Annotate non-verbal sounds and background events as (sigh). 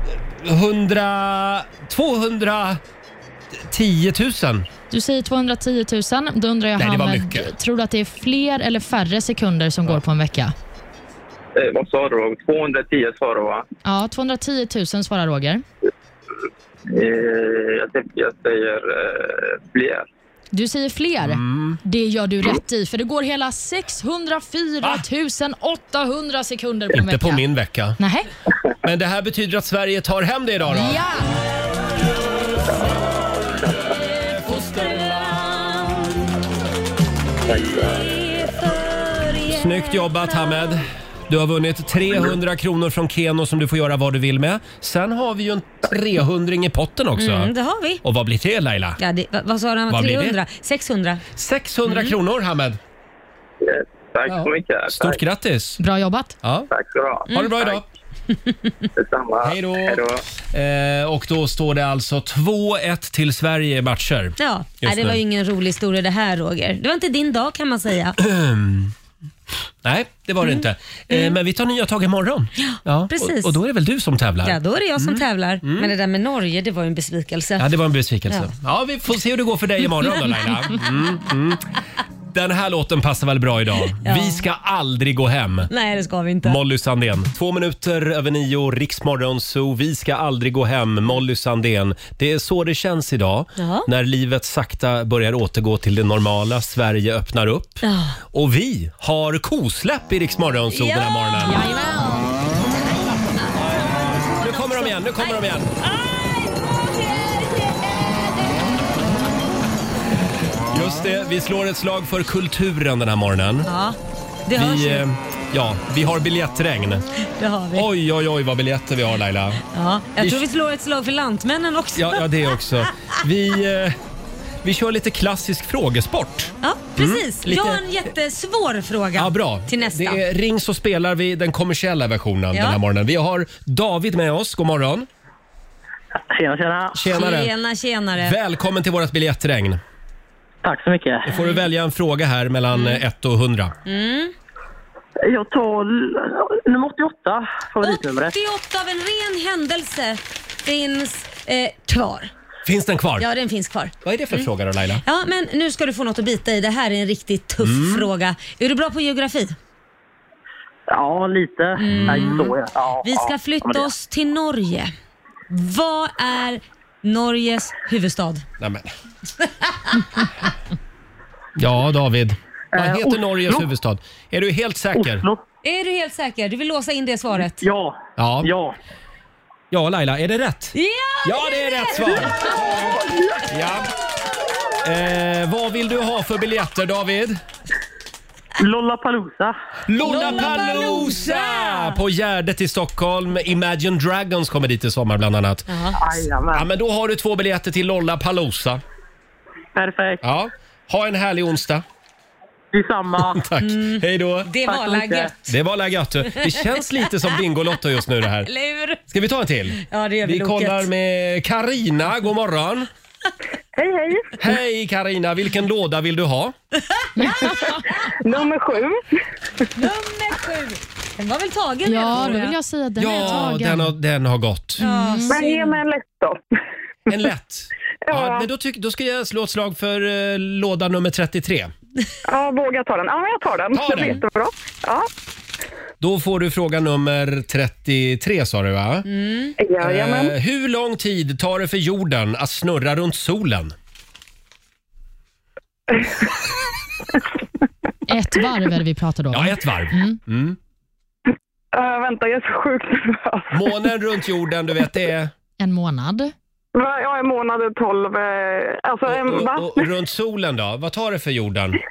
100... 210 000. Du säger 210 000. Då undrar jag, Nej, det var Hamed, mycket. tror du att det är fler eller färre sekunder som går på en vecka? Eh, Vad sa du? Roger? 210 sa du, va? Ja, 210 000 svarar Roger. Eh, Jag, tycker jag säger eh, fler. Du säger fler. Mm. Det gör du rätt i, för det går hela 604 800 sekunder på en Inte vecka. på min vecka. Nej. Men det här betyder att Sverige tar hem det idag då. Ja! Snyggt jobbat Hamed. Du har vunnit 300 kronor från Keno som du får göra vad du vill med. Sen har vi ju en 300 i potten också. Mm, det har vi. Och vad blir det Laila? Ja, det, vad, vad sa han? Vad blir det? 300? 600? 600 Mm. kronor Hamed. Eh, Tack så mycket. Stort tack, grattis! Bra jobbat. Ja. tack så bra. Ha det Mm. bra idag! Detsamma. Hej då. Eh, och då står det alltså 2-1 till Sverige i matcher. Ja, nej, det nu. var ju ingen rolig historia det här Roger. Det var inte din dag kan man säga. (clears throat) Nej, det var det inte. Eh, Men vi tar nya tag imorgon. Ja, precis. Och, och då är det väl du som tävlar? Ja, Ja, då är det jag som tävlar. Men det där med Norge, det var ju en besvikelse. det var en besvikelse. Mm. Ja. Ja. vi får se hur det går för dig imorgon då Laila. Mm, mm. Den här låten passar väl bra idag. Ja. Vi ska aldrig gå hem. Nej, det ska vi inte. Molly Sandén. Två minuter över nio, Riksmorgon så Vi ska aldrig gå hem, Molly Sandén. Det är så det känns idag Ja. när livet sakta börjar återgå till det normala. Sverige öppnar upp. Ja. Och vi har kosläpp i Riksmorgon så den här morgonen. Jajamän. Nu kommer de igen, nu kommer de igen. Just det, vi slår ett slag för kulturen den här morgonen. Ja, det hörs Vi, ju. eh, ja, vi har biljettregn. Det har vi. Oj, oj, oj vad biljetter vi har Laila. Ja, vi- jag tror vi slår ett slag för Lantmännen också. Ja, ja det också. Vi, eh, vi kör lite klassisk frågesport. Ja, precis. Mm. lite- Jag har en jättesvår fråga Ja, bra. till nästa. Det är ring så spelar vi den kommersiella versionen Ja. den här morgonen. Vi har David med oss. God morgon. Tjena, tjena. Tjenare. Tjena, tjenare. Välkommen till vårt biljettregn. Tack så mycket. Då får du välja en fråga här mellan 1 och 100. Jag tar l- nummer 88, favoritnumret. 88 av en ren händelse finns eh, kvar. Finns den kvar? Ja, den finns kvar. Vad är det för fråga då Laila? Ja, men nu ska du få något att bita i. Det här är en riktigt tuff fråga. Är du bra på geografi? Ja, lite. Mm. Nej, så ja. ja. Vi ska ja, ja, men flytta det- oss till Norge. Vad är Norges huvudstad? Nej, men. Ja, David. Vad Eh, heter Oslo. Norges huvudstad? Är du helt säker? Oslo. Är du helt säker? Du vill låsa in det svaret? Ja. Ja. Ja. ja, Laila, är det rätt? Ja! Ja, det är rätt svar! Ja. Eh, vad vill du ha för biljetter David? Lollapalooza. Lollapalooza! På Gärdet i Stockholm. Imagine Dragons kommer dit i sommar bland annat. Ja, men då har du två biljetter till Lollapalooza. Perfekt. Ja. Ha en härlig onsdag. Detsamma. Tack. Hej då. Det var la gött. Det var la gött. du. Det känns lite som Bingolotto just nu det här. Eller hur? Ska vi ta en till? Ja, det gör vi. Vi Loket. kollar med Karina. God morgon. Hej, hej. Hej Karina, vilken låda vill du ha? Nummer sju. Nummer sju. Den var väl tagen Ja, redan, då tror vill jag. jag Mm. säga att den är ja, tagen. den har, den har gått. Ja, Men ge synd. mig en lätt då. En (laughs) lätt. Ja. men då, tyck, då ska jag slå ett slag för eh, låda nummer 33. Ja, våga ta den. Ja, men jag tar den. Ta det den. blir jättebra. Ja. Då får du fråga nummer 33 sa du va? Mm. Jajamän. Eh, hur lång tid tar det för jorden att snurra runt solen? Ett varv är det vi pratar då. Ja, ett varv. Mm. Eh. Äh, vänta, jag är så sjukt nervös. Månen runt jorden, du vet det är... En månad. Va, Jag är månaden 12. eh, Alltså, en- va? Och, och runt solen då? Vad tar det för jorden?